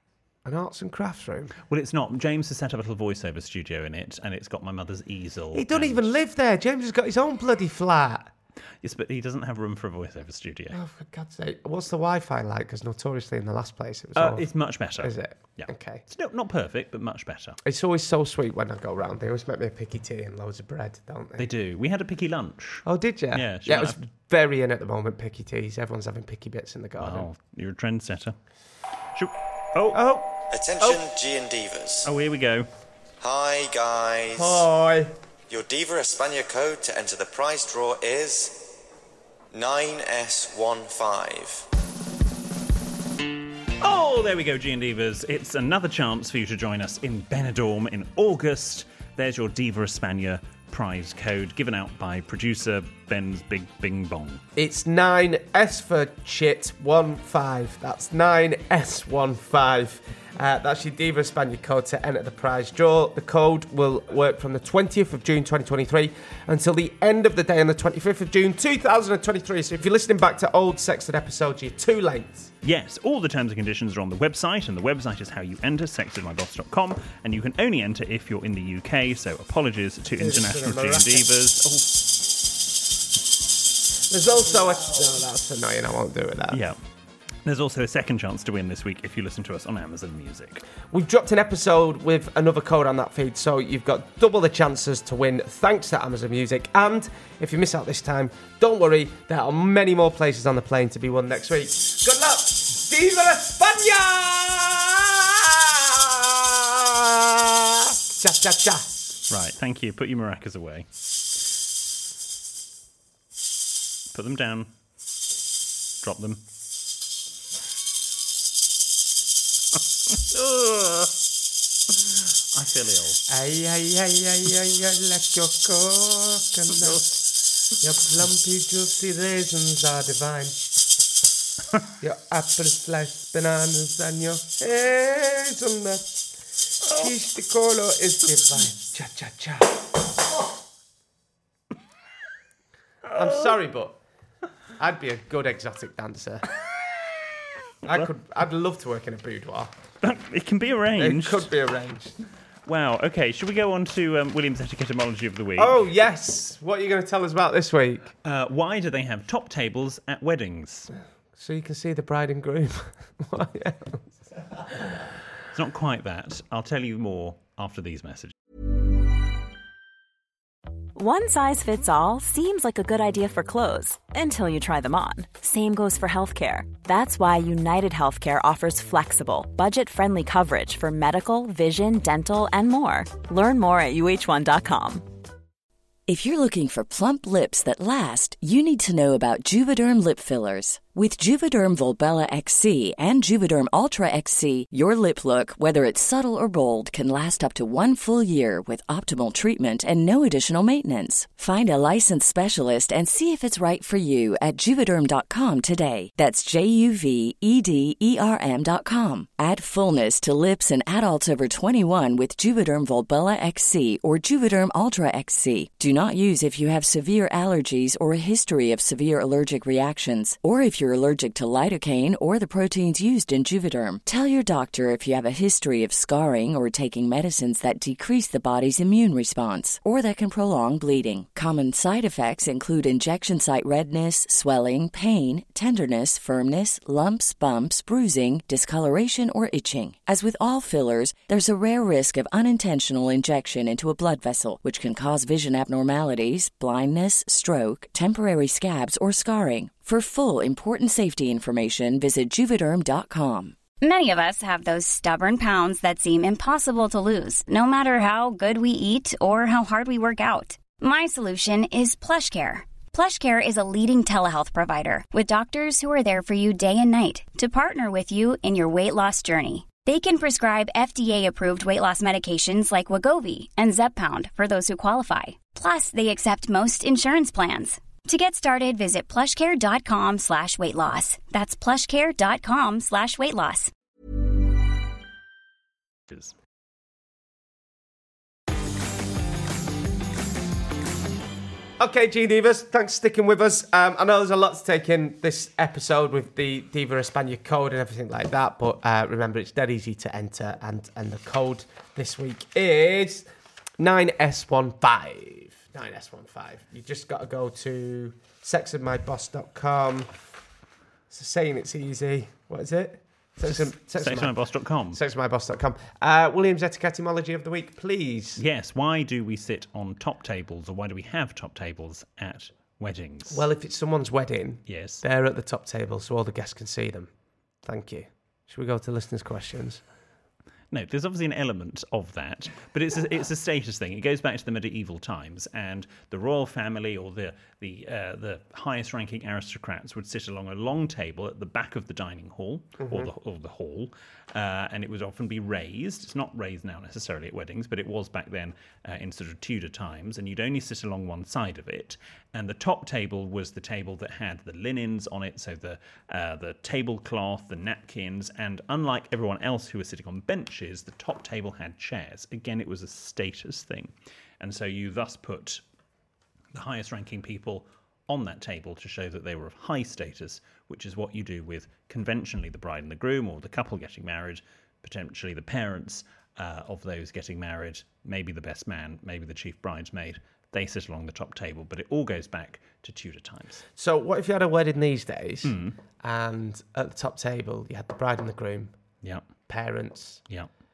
An arts and crafts room. Well, it's not. James has set up a little voiceover studio in it, and it's got my mother's easel. He don't and- even live there. James has got his own bloody flat. Yes, but he doesn't have room for a voiceover studio. Oh, for God's sake! What's the Wi-Fi like? Because notoriously in the last place it was. Uh, all- it's much better. is it? Yeah. Okay. It's not, not perfect, but much better. It's always so sweet when I go round. They always make me a picky tea and loads of bread, don't They do. We had a picky lunch. Oh, did you? Yeah, she yeah. It might was very in at the moment. Picky teas. Everyone's having picky bits in the garden. Oh, you're a trendsetter. Shoot. Oh, Oh, Attention, G and Divas. oh, here we go. Hi, guys. hi. Your Diva España code to enter the prize draw is 9S15. Oh, there we go, G and Divas. It's another chance for you to join us in Benidorm in August. There's your Diva Espana prize code given out by producer Ben's Big Bing Bong. It's nine S for shit one five. That's nine S one five. Uh, that's your Diva Spaniard code to enter the prize draw. The code will work from the 20th of June 2023 until the end of the day on the 25th of June 2023. So if you're listening back to old Sexton episodes, you're too late. Yes, all the terms and conditions are on the website, and the website is how you enter sexedmyboss.com, and you can only enter if you're in the UK, so apologies to international G and Divas. There's also a. No, that's annoying. I won't do it. That. Oh, yeah. There's also a second chance to win this week if you listen to us on Amazon Music. We've dropped an episode with another code on that feed, so you've got double the chances to win thanks to Amazon Music. And if you miss out this time, don't worry, there are many more places on the plane to be won next week. Good luck! Viva España! Cha cha cha. Right, thank you. Put your maracas away. Put them down. Drop them. I feel ill. Ay, ay, ay, ay, ay, ay, like your coconut. Your plumpy, juicy raisins are divine. Your apple sliced bananas and your hazelnuts. Quiche de colo is divine. Cha, cha, cha. I'm sorry, but I'd be a good exotic dancer. I could. I'd love to work in a boudoir. It can be It arranged. could be arranged. Wow. Okay. Should we go on to um, William's etymology of the week? Oh yes. What are you going to tell us about this week? Uh, why do they have top tables at weddings? So you can see the bride and groom. What else? It's not quite that. I'll tell you more after these messages. One size fits all seems like a good idea for clothes until you try them on. Same goes for healthcare. That's why United Healthcare offers flexible, budget friendly coverage for medical, vision, dental, and more. Learn more at uh1.com. If you're looking for plump lips that last, you need to know about Juvederm lip fillers. With Juvederm Volbella XC and Juvederm Ultra XC, your lip look, whether it's subtle or bold, can last up to one full year with optimal treatment and no additional maintenance. Find a licensed specialist and see if it's right for you at juvederm.com today. That's J U V E D E R M.com. Add fullness to lips in adults over 21 with Juvederm Volbella XC or Juvederm Ultra XC. Do not use if you have severe allergies or a history of severe allergic reactions, or if if you're allergic to lidocaine or the proteins used in Juvederm. Tell your doctor if you have a history of scarring or taking medicines that decrease the body's immune response or that can prolong bleeding. Common side effects include injection site redness, swelling, pain, tenderness, firmness, lumps, bumps, bruising, discoloration, or itching. As with all fillers, there's a rare risk of unintentional injection into a blood vessel, which can cause vision abnormalities, blindness, stroke, temporary scabs, or scarring. For full important safety information, visit juvederm.com. Many of us have those stubborn pounds that seem impossible to lose, no matter how good we eat or how hard we work out. My solution is PlushCare. PlushCare is a leading telehealth provider with doctors who are there for you day and night to partner with you in your weight loss journey. They can prescribe FDA-approved weight loss medications like Wagovi and Zepbound for those who qualify. Plus, they accept most insurance plans. To get started, visit plushcare.com slash weight loss. That's plushcare.com slash weight loss. Okay, G Divas, thanks for sticking with us. Um, I know there's a lot to take in this episode with the Diva España code and everything like that, but uh, remember it's dead easy to enter, and and the code this week is 9S15. 9S15. You just got to go to sexandmyboss.com. It's a saying it's easy. What is it? Sex and- sex and my- Sectionboss.com. Sexandmyboss.com. Uh, William's etymology of the week, please. Yes, why do we sit on top tables or why do we have top tables at weddings? Well, if it's someone's wedding, yes. They're at the top table, so all the guests can see them. Thank you. Should we go to listeners' questions? No, there's obviously an element of that, but it's a, it's a status thing. It goes back to the medieval times, and the royal family or the the uh, the highest ranking aristocrats would sit along a long table at the back of the dining hall or the or the hall, uh, and it would often be raised. It's not raised now necessarily at weddings, but it was back then uh, in sort of Tudor times, and you'd only sit along one side of it. And the top table was the table that had the linens on it, so the uh, the tablecloth, the napkins, and unlike everyone else who was sitting on benches, the top table had chairs. Again, it was a status thing, and so you thus put the highest ranking people on that table to show that they were of high status, which is what you do with conventionally the bride and the groom or the couple getting married, potentially the parents uh, of those getting married, maybe the best man, maybe the chief bridesmaid. They sit along the top table, but it all goes back to Tudor times. So, what if you had a wedding these days Hmm. and at the top table you had the bride and the groom, Yeah, parents, yeah.